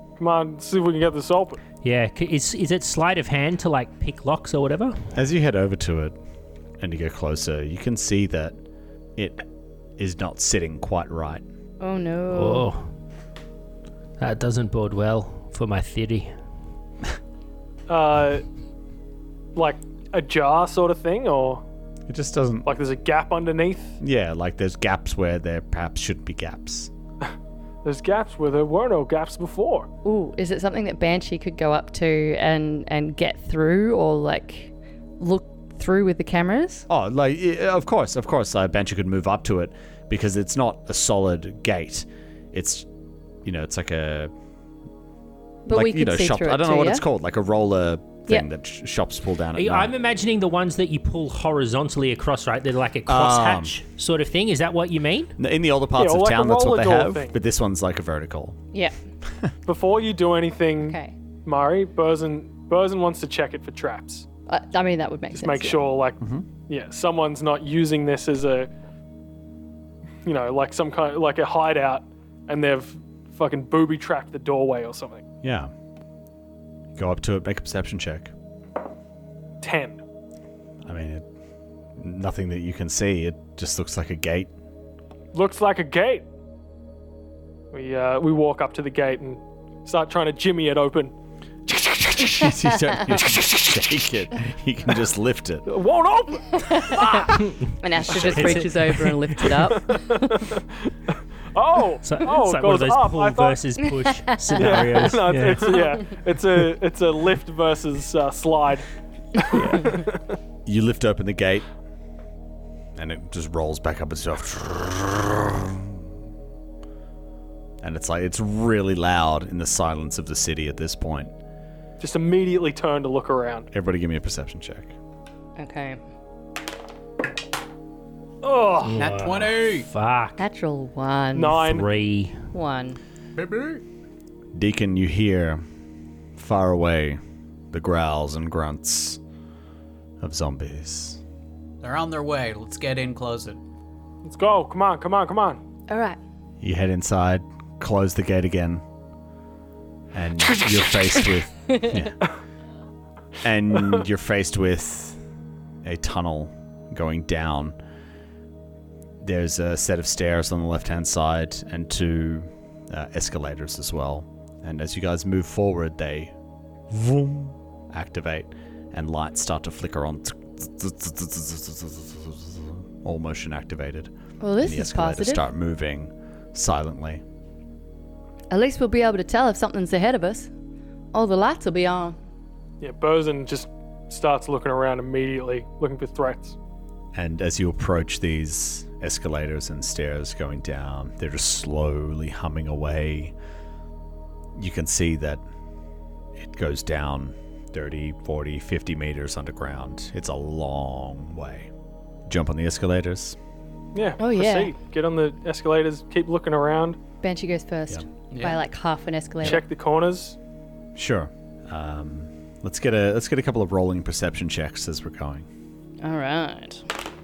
Come on, see if we can get this open. Yeah. c- Is is it sleight of hand to like pick locks or whatever? As you head over to it and you go closer, you can see that it is not sitting quite right. Oh no. Oh, that doesn't bode well for my theory. Uh like a jar sort of thing or It just doesn't. like there's a gap underneath. Yeah, like there's gaps where there perhaps shouldn't be gaps. There's gaps where there were no gaps before. Oh. Ooh, is it something that Banshee could go up to and and get through or like look through with the cameras? Oh, like i- of course, of course, uh, Banshee could move up to it because it's not a solid gate. It's, you know, it's like a But like we you could know see shop. through it I don't know too, what yeah? it's called, like a roller thing Yeah. that sh- shops pull down at Yeah, night. I'm imagining the ones that you pull horizontally across, right? They're like a crosshatch sort of thing. Is that what you mean? N- In the older parts Yeah, of like a town, that's what roller they door have, thing. but this one's like a vertical. Yeah. Before you do anything, Okay. Mari, Burzin, Burzin wants to check it for traps. Uh, I mean, that would make Just sense. make yeah. sure, like, Mm-hmm. yeah, someone's not using this as a, you know, like some kind like a hideout, and they've fucking booby trapped the doorway or something. Yeah. Go up to it, make a perception check. Ten. I mean, it, nothing that you can see. It just looks like a gate. Looks like a gate. We uh, we walk up to the gate and start trying to jimmy it open. you don't need to shake it. You can just lift it. It won't open. And Astra just reaches over and lifts it up. Oh, So, oh, it's like it one goes of those up. I pull thought, versus push scenarios. no, Yeah. it's, yeah, it's a it's a lift versus uh, slide. You lift open the gate, and it just rolls back up itself. And it's like it's really loud in the silence of the city at this point. Just immediately turn to look around. Everybody, give me a perception check. Okay. Oh, Nat 20! Fuck. Natural one. nine. Three. One. Deacon, you hear far away the growls and grunts of zombies. They're on their way. Let's get in, close it. Let's go. Come on, come on, come on. All right. You head inside, close the gate again, and you're faced with, yeah. and you're faced with a tunnel going down. There's a set of stairs on the left-hand side and two uh, escalators as well. And as you guys move forward, they vroom, activate, and lights start to flicker on, all motion activated. Well, And this the is escalators positive. start moving silently. At least we'll be able to tell if something's ahead of us. All the lights will be on. Yeah, Bosun just starts looking around immediately, looking for threats. And as you approach these escalators and stairs going down, they're just slowly humming away. You can see that it goes down 30, 40, 50 meters underground. It's a long way. Jump on the escalators. Yeah. Oh, yeah. proceed. Get on the escalators. Keep looking around. Banshee goes first by like half an escalator. Check the corners. Sure. Um, let's get a let's get a couple of rolling perception checks as we're going. All right.